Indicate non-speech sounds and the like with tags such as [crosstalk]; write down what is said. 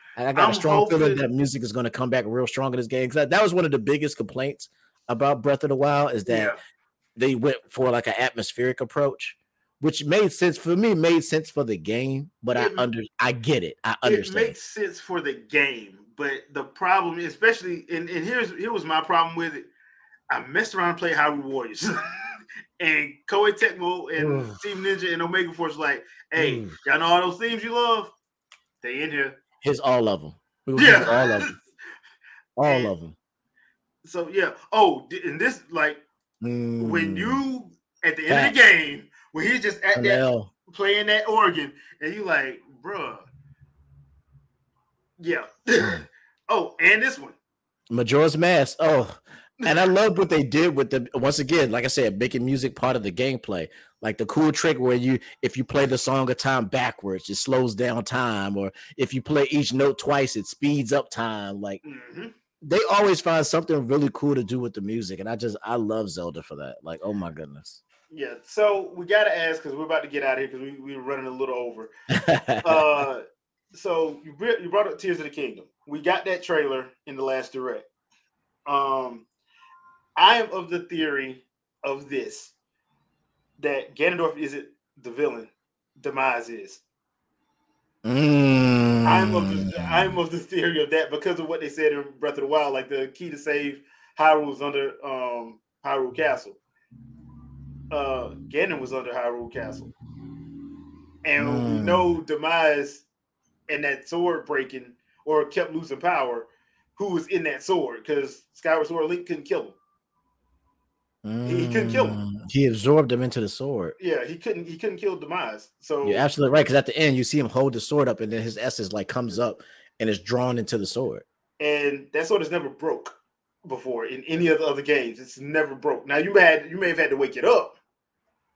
And I got I'm a strong hoping... feeling that music is going to come back real strong in this game because that, that, was one of the biggest complaints about Breath of the Wild is that yeah. they went for like an atmospheric approach, which made sense for me. Made sense for the game, but it, I under I get it. I understand. It makes sense for the game, but the problem, especially, and, and here's here was my problem with it. I messed around and played Hyrule Warriors. [laughs] and Koei Tecmo and mm. Team Ninja and Omega Force like, hey, mm. y'all know all those themes you love? They in here. Here's all of them. Yeah, all of them. [laughs] All and, of them. So yeah. Oh, and this like mm. when you at the end of the game when he's just at that playing that organ and you like, bruh. Yeah. [clears throat] oh, and this one. Majora's Mask. Oh, and I [laughs] love what they did with the once again, like I said, making music part of the gameplay. Like the cool trick where you, if you play the song of time backwards, it slows down time, or if you play each note twice, it speeds up time. Like mm-hmm. they always find something really cool to do with the music, and I just I love Zelda for that. Like, oh my goodness. Yeah, so we got to ask because we're about to get out of here because we, we were running a little over. [laughs] uh, so you you brought up Tears of the Kingdom. We got that trailer in the last direct. Um, I am of the theory of this that Ganondorf isn't the villain. Demise is. Mm. I'm of the I'm of the theory of that because of what they said in Breath of the Wild, like the key to save Hyrule is under um Hyrule Castle. Uh Ganon was under Hyrule Castle. And mm. we know Demise and that sword breaking or kept losing power, who was in that sword, because Skyward Sword Link couldn't kill him. Mm, he, couldn't kill him. Mm, he absorbed him into the sword. Yeah, he couldn't. He couldn't kill Demise. So you're absolutely right. Because at the end, you see him hold the sword up, and then his essence like comes up and is drawn into the sword. And that sword is never broke before in any of the other games. It's never broke. Now you had you may have had to wake it up,